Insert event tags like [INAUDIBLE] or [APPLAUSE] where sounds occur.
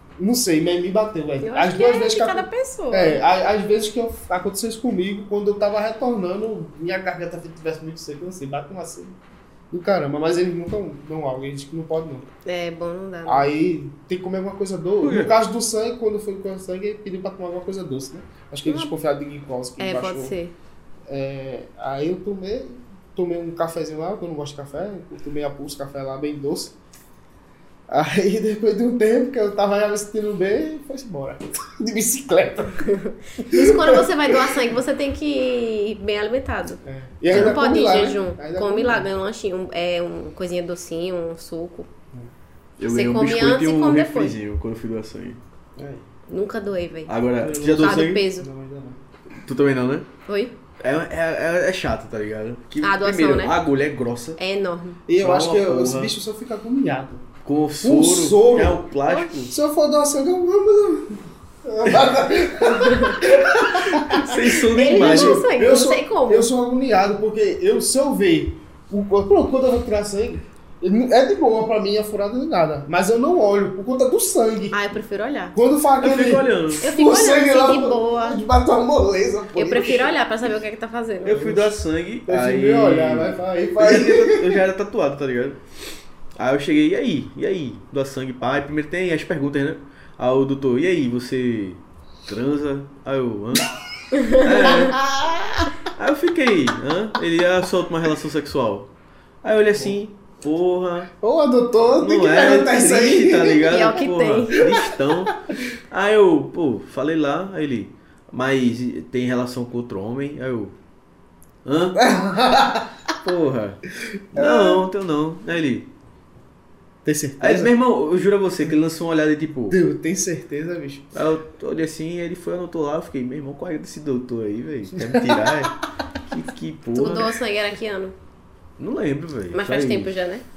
Não sei, mas me bateu, Eu velho. As acho que duas é vezes de que cada acon- pessoa. é, a- as vezes que eu- aconteceu isso comigo, quando eu tava retornando, minha garganta tivesse muito seca, eu não sei, bate uma sede. Do caramba, mas eles nunca dão água, eles dizem que não pode não. É, bom não Ah, dá. Aí tem que comer alguma coisa Por doce. quê? No caso do sangue, quando foi com o sangue, ele pediu pra tomar alguma coisa doce, né? Acho que ele Não. desconfiava de glicose que Ah. É, baixou. pode ser. É, aí eu tomei, tomei um cafezinho lá, porque eu não gosto de café, eu tomei a pulsa, café lá bem doce. Aí [LAUGHS] depois de um tempo que eu tava já me sentindo bem, foi embora. [LAUGHS] De bicicleta. Isso quando você vai doar sangue, você tem que ir bem alimentado. É. E Você ainda não pode come ir lá, em né? jejum. Ainda Come lá, ganha um lanchinho, um- é, um coisinha docinho, um suco. Eu Você ganhei um come biscoito antes e e um come depois. refrizinho quando eu fui doar sangue. É, Nunca doei, velho. Agora, Eu tu já doou Por causa Ah, do sangue? peso. não, ainda não. Tu também não, né? Foi? É, é, é- é chato, tá ligado? Que, A doação, primeiro, né? a agulha é grossa, É enorme. E eu Não, acho que eu- porra. esse bicho só fica agoniado. com o soro, soro? é o plástico, Se eu for doar sangue, eu sem soro Ele nem não imagem. doou sangue, eu não sou- sei como. Eu sou um agoniado, porque eu, se eu ver. O, pronto, quando eu vou tirar sangue, é de boa pra mim, é furada de nada. Mas eu não olho por conta do sangue. Ah, eu prefiro olhar. Quando faz Eu aquele. fico olhando. Eu fico o sangue olhando lá assim, de boa. Bateu uma moleza, pô. Eu prefiro olhar pra saber o que é que tá fazendo. Eu fui doar sangue, Eu aí... prefiro olhar, vai, vai, Eu vai. já era- eu já era tatuado, tá ligado? Aí eu cheguei, e aí? E aí? Doar sangue, pá. Aí primeiro tem as perguntas, né? Aí o doutor, e aí, você transa? Aí eu, hã? É. Aí eu fiquei, hã? Ele, ah, solta uma relação sexual. Aí eu olhei assim, porra... Ô, doutor, tem Não que é, perguntar isso triste, aí. tá ligado? É o que Porra, tem. Cristão. Aí eu, pô, falei lá, aí ele, mas tem relação com outro homem? Aí eu, hã? [LAUGHS] Porra. Não, teu não. Aí ele, Tem aí, certeza? meu irmão, eu juro a você que ele lançou uma olhada e tipo, Deus, tem certeza, bicho. aí eu olhei assim, ele foi, anotou lá, eu fiquei, meu irmão, qual é desse doutor aí, velho? Quer me tirar? é? que, que Tu porra. doou sangue era que ano? Não lembro, velho. Mas Faz- faz tempo já, né?